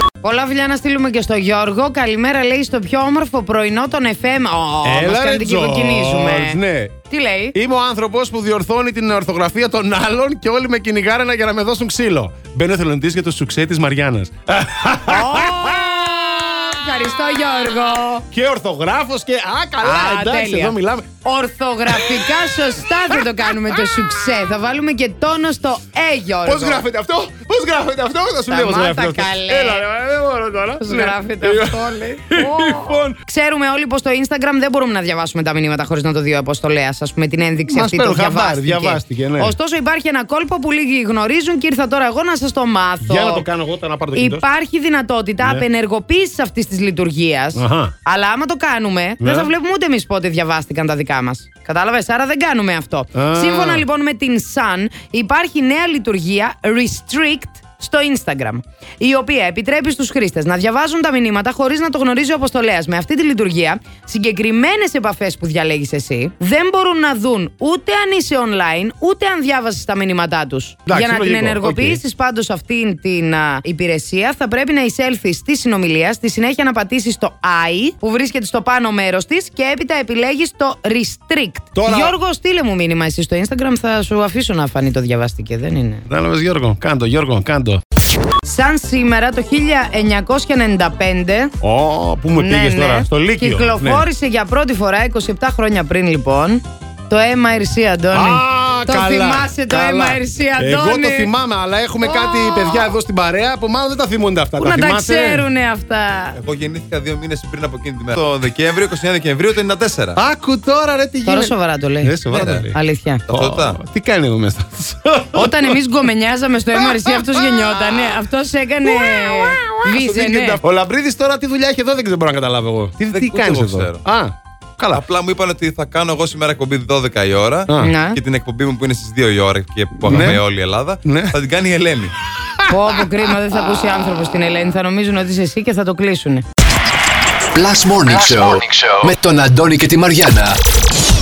Πολλά φιλιά να στείλουμε και στο Γιώργο. Καλημέρα, λέει, στο πιο όμορφο πρωινό των FM. Ω, Έλα, μας ρε, κάνετε και κοκκινίζουμε. Τζορτζ, ναι. Τι λέει. Είμαι ο άνθρωπο που διορθώνει την ορθογραφία των άλλων και όλοι με κυνηγάρενα για να με δώσουν ξύλο. Μπαίνω εθελοντή για το σουξέ τη Μαριάννα. Ω, Ευχαριστώ, Γιώργο. και ορθογράφο και. Α, καλά, Α, εντάξει, τέλεια. εδώ μιλάμε. Ορθογραφικά σωστά θα το κάνουμε το σουξέ. Θα βάλουμε και τόνο στο ε, Γιώργο. Πώ γράφεται αυτό, πώ γράφεται αυτό, θα σου λέω πώ Σταμάτα, γράφεται αυτό. καλέ. Έλα, ρε, δεν μπορώ τώρα. Πώς Ναι. γράφεται αυτό, λέει. Λοιπόν, Ξέρουμε όλοι πω στο Instagram δεν μπορούμε να διαβάσουμε τα μηνύματα χωρί να το δει ο αποστολέα. Α πούμε την ένδειξη Μας αυτή το παίρνουν χαμπάρι, διαβάστηκε. διαβάστηκε, ναι. Ωστόσο υπάρχει ένα κόλπο που λίγοι γνωρίζουν και ήρθα τώρα εγώ να σα το μάθω. για να το κάνω εγώ όταν να πάρω το κινητό. Υπάρχει δυνατότητα Ναι. απενεργοποίηση αυτή τη λειτουργία. Αχα. Αλλά άμα το κάνουμε, Ναι. δεν θα βλέπουμε ούτε εμεί πότε διαβάστηκαν τα δικά μα. Κατάλαβε, άρα δεν κάνουμε αυτό. Α. Σύμφωνα λοιπόν με την Sun, υπάρχει νέα λειτουργία Restrict στο Instagram, η οποία επιτρέπει στους χρήστες να διαβάζουν τα μηνύματα χωρίς να το γνωρίζει ο αποστολέας. Με αυτή τη λειτουργία, συγκεκριμένες επαφές που διαλέγεις εσύ δεν μπορούν να δουν ούτε αν είσαι online, ούτε αν διάβασες τα μηνύματά τους. Εντάξει, Για να λογικό, την ενεργοποιήσεις, οκ. Τη πάντω αυτήν την α, υπηρεσία θα πρέπει να εισέλθει στη συνομιλία, στη συνέχεια να πατήσει το I που βρίσκεται στο πάνω μέρο τη και έπειτα επιλέγει το Restrict. Τώρα- Γιώργο, στείλε μου μήνυμα εσύ στο Instagram, θα σου αφήσω να φανεί το διαβαστική, δεν είναι. Κατάλαβε, Γιώργο, κάντο, Γιώργο, κάντο. Σαν σήμερα το 1995. Ω, πού ναι, με πήγε ναι, τώρα, στο Λύκειο. Ναι. Κυκλοφόρησε για πρώτη φορά 27 χρόνια πριν λοιπόν το MRC Αντώνη. Α, το καλά, θυμάσαι το καλά. MRC Αντώνη. Εγώ το θυμάμαι, αλλά έχουμε Ω. κάτι παιδιά εδώ στην παρέα που μάλλον δεν τα θυμούνται αυτά. Πού να τα θυμάσαι? ξέρουνε αυτά. Εγώ γεννήθηκα δύο μήνε πριν από εκείνη τη μέρα. Το Δεκέμβριο, 29 Δεκεμβρίου του 94. Άκου τώρα, ρε, τι γίνεται. Τώρα σοβαρά το λέει. Ε, σοβαρά Ναι, τα ναι. λέει. Αλήθεια. Ταυτότητα. Ω, Τι κάνει εδώ μέσα. Όταν εμεί γκομενιάζαμε στο MRC, αυτό γεννιότανε. Αυτό έκανε. Σου Βίζε, δείχνει ναι. τα- Ο Λαμπρίδη τώρα τι δουλειά έχει εδώ δεν ξέρω, μπορώ να καταλάβω εγώ. Τι, Δεν- τι ούτε κάνει εγώ εδώ. ξέρω. Α, Καλά. Απλά μου είπαν ότι θα κάνω εγώ σήμερα εκπομπή 12 η ώρα. Α. Ναι. Και την εκπομπή μου που είναι στι 2 η ώρα και που Ναι. αγαπάει όλη η Ελλάδα. Ναι. Θα την κάνει η Ελένη. Πω, πω, κρίμα, δεν θα ακούσει άνθρωπο την Ελένη. Θα νομίζουν ότι είσαι εσύ και θα το κλείσουν. Plus Morning, Show, με τον Αντώνη και τη Μαριάνα.